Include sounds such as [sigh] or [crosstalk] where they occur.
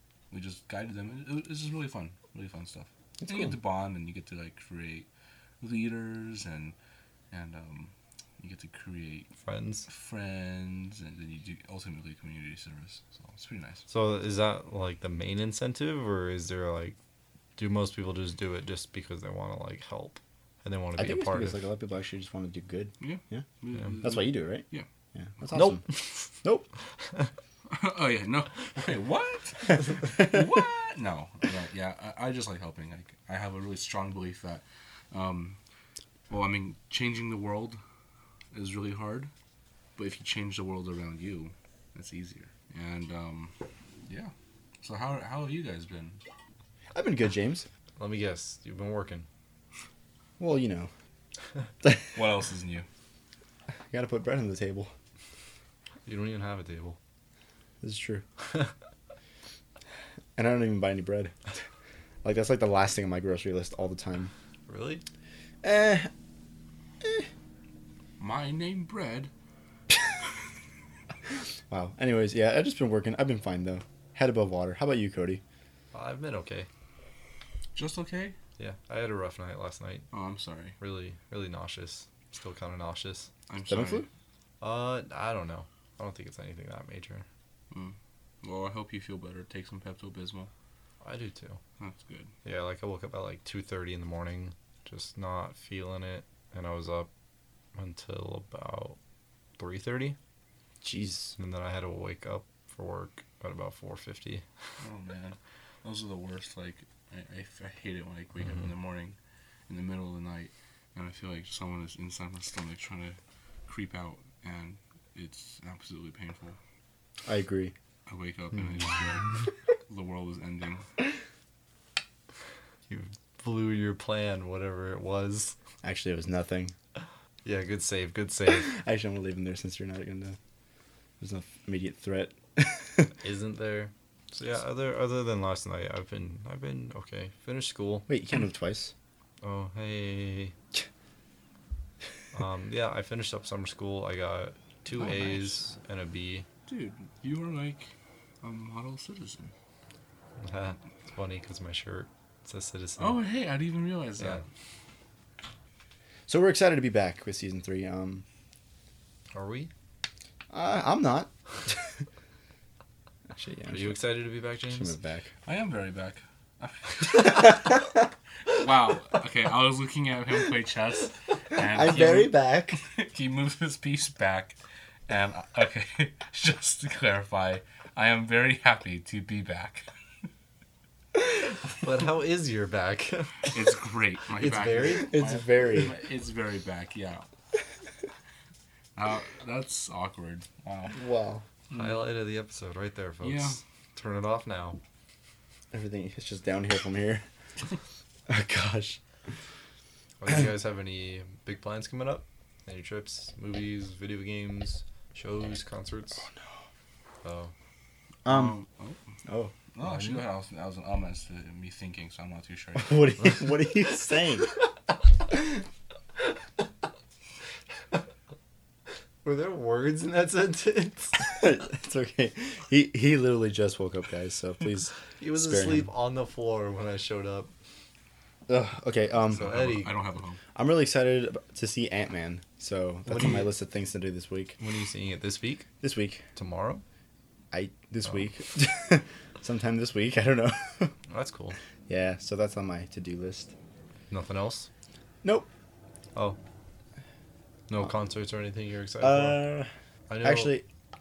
we just guided them. It, it was just really fun, really fun stuff. That's and you cool. get to bond, and you get to like create leaders, and and um, you get to create [laughs] friends friends, and then you do ultimately community service. So it's pretty nice. so is that like the main incentive or is there like do most people just do it just because they want to like help and they want to I be a think it's part because of like a lot of people actually just want to do good. Yeah, Yeah. Yeah. Mm-hmm. That's why you do it, right? Mm-hmm. Yeah. Yeah. That's Nope. awesome. Nope. [laughs] oh yeah, no. Wait, what? what? No. no, Yeah, I, I just like helping. Like, I have a really strong belief that, um, well, I mean, changing the world is really hard, but if you change the world around you, that's easier. And um, yeah. So how how have you guys been? I've been good, James. let me guess you've been working Well, you know, What else is new? you got to put bread on the table. you don't even have a table This is true. and I don't even buy any bread. [laughs] Like that's like the last thing on my grocery list all the time. really Eh, My name bread. wow. Anyways, yeah, I've just been working. I've been fine though. Head above water. How about you, Cody? i've been okay Just okay. yeah i had a rough night last night Oh, I'm sorry. really really nauseous still kind of nauseous I'm Stomach sorry. flu? Uh, I don't know. I don't think it's anything that major. Mm. Well, I hope you feel better. Take some Pepto Bismol. I do too. That's good. Yeah, like I woke up at like two thirty in the morning, just not feeling it, and I was up until about three thirty, Jeez. and then I had to wake up for work at about four fifty. Oh man, those are the worst. Like I, I f- I hate it when I wake up in the morning, in the middle of the night, and I feel like someone is inside my stomach trying to creep out, and it's absolutely painful. I agree. I wake up and I just feel like the world is ending. You blew your plan, whatever it was. Actually, it was nothing. Yeah, good save, good save. Actually, I'm gonna leave him there since you're not gonna. There's no immediate threat. [laughs] [laughs] Isn't there? So yeah, other other than last night, I've been I've been okay. Finished school. Wait, you can't move twice. Oh hey. um yeah, I finished up summer school. I got two Oh, A's and a B. [laughs] Dude, you are like a model citizen. Ha, it's funny because my shirt says citizen. Oh hey, I didn't even realize yeah. that. So we're excited to be back with season three. Um, Are we? uh, I'm not. [laughs] Actually, yeah. Are you excited to be back, Should James? move back. I am [laughs] very back. wow. Okay, I was looking at him play chess. And I'm he- very back. [laughs] he moves his piece back, and okay, [laughs] just to clarify, I am very happy to be back. But how is your back? [laughs] It's great. My it's back very. is- It's my- very. my- It's very [laughs] back. Yeah. Uh, that's awkward. Wow. Wow. Highlight of the episode, right there, folks. Yeah. Turn it off now. Everything is just down here from here. oh gosh. Oh, do you guys have any big plans coming up? Any trips, movies, video games, shows, concerts? Oh no. Oh. Um. oh, Oh. [laughs] no, actually, that was, that was an homage to me thinking, so I'm not too sure. What are you, What are you saying? Were there words in that [laughs] sentence? [laughs] it's okay. He he literally just woke up, guys. So please. he was Spare him. asleep on the floor when I showed up. Ugh, okay. Um. So, uh, I don't- Eddie. I don't have a home. I'm really excited ab- to see Ant Man. So What that's do on my you- list of things to do this week. When are you seeing it? This week? This week. Tomorrow? I this Oh. week. [laughs] Sometime this week. I don't know. [laughs] Oh, that's cool. yeah. So that's on my to do list. Nothing else? Nope. Oh. Oh. No concerts or anything you're excited Uh. for? I know Actually,